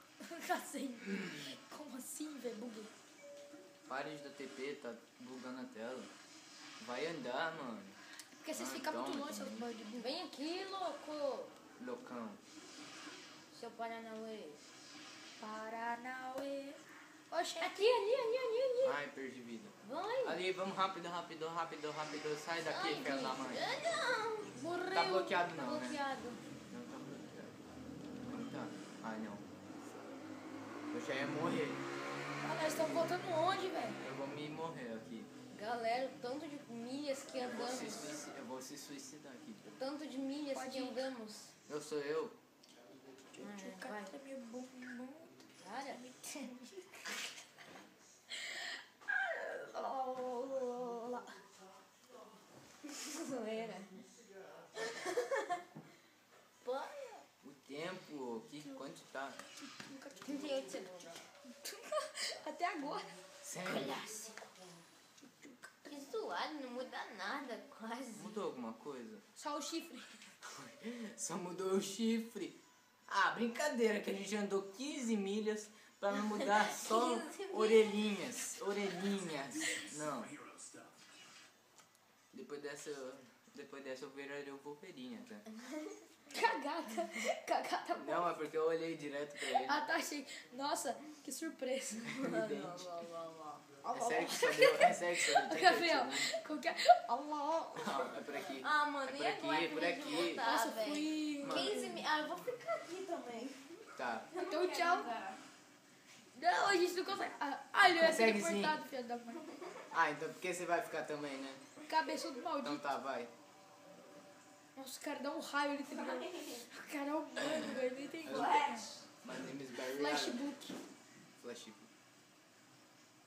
Cacei. Como assim, velho? Buguei. Pare de dar TP, tá bugando a tela. Vai andar, mano. Porque vocês Ah, ficam muito longe, seus bugs. vem aqui, louco. Loucão. Seu Paranauê. Paranauê. Oxe, Aqui, ali, ali, ali, ali. Ai, perdi vida. Vai. Ali, vamos rápido, rápido, rápido, rápido. Sai daqui, Ai, filha da mãe. Ah, não. Morreu. Tá bloqueado Tá não, né? bloqueado. Não tá bloqueado. Não tá. Ai, não. Eu já ia morrer. ah, nós estamos voltando onde, velho? Eu vou me morrer aqui. Galera, o tanto de milhas que Eu vou se, andamos. eu vou se suicidar aqui. O tanto de milhas Pode que ir. andamos. Eu sou eu. Ah, Tchuca, vai. Cara. Olá. zoeira. Pô, O que, quanto tá? 38 segundos. Até agora. Sério? Que zoado, não muda nada, quase. Mudou alguma coisa? Só o chifre. Só mudou o chifre. Ah, brincadeira que a gente andou 15 milhas pra não mudar só 15 milhas. orelhinhas. Orelhinhas. Não. Depois dessa. Depois dessa eu viraria o Wolverine até. Cagada. Cagada. Não, é porque eu olhei direto pra ele. Ah, tá, achei. Nossa, que surpresa. Evidente. É sério que só deu. É sério que só deu 38 Gabriel, que é? Allah. Não, é por aqui. Ah, mano, É e por agora aqui, que por aqui. voltar, Nossa, velho? fui. Mano. 15 mil. Ah, eu vou ficar aqui também. Tá. Então, tchau. andar. Não, a gente não consegue. Ah, ele ia ser deportado, filho da mãe. Ah, então por que você vai ficar também, né? Cabeçudo Então maldito. tá, vai. Nossa, o cara dá um raio ali, tá ligado? O cara é humano, velho. Nem tem Flash. My name is Barry. Flashbook. Flashbook.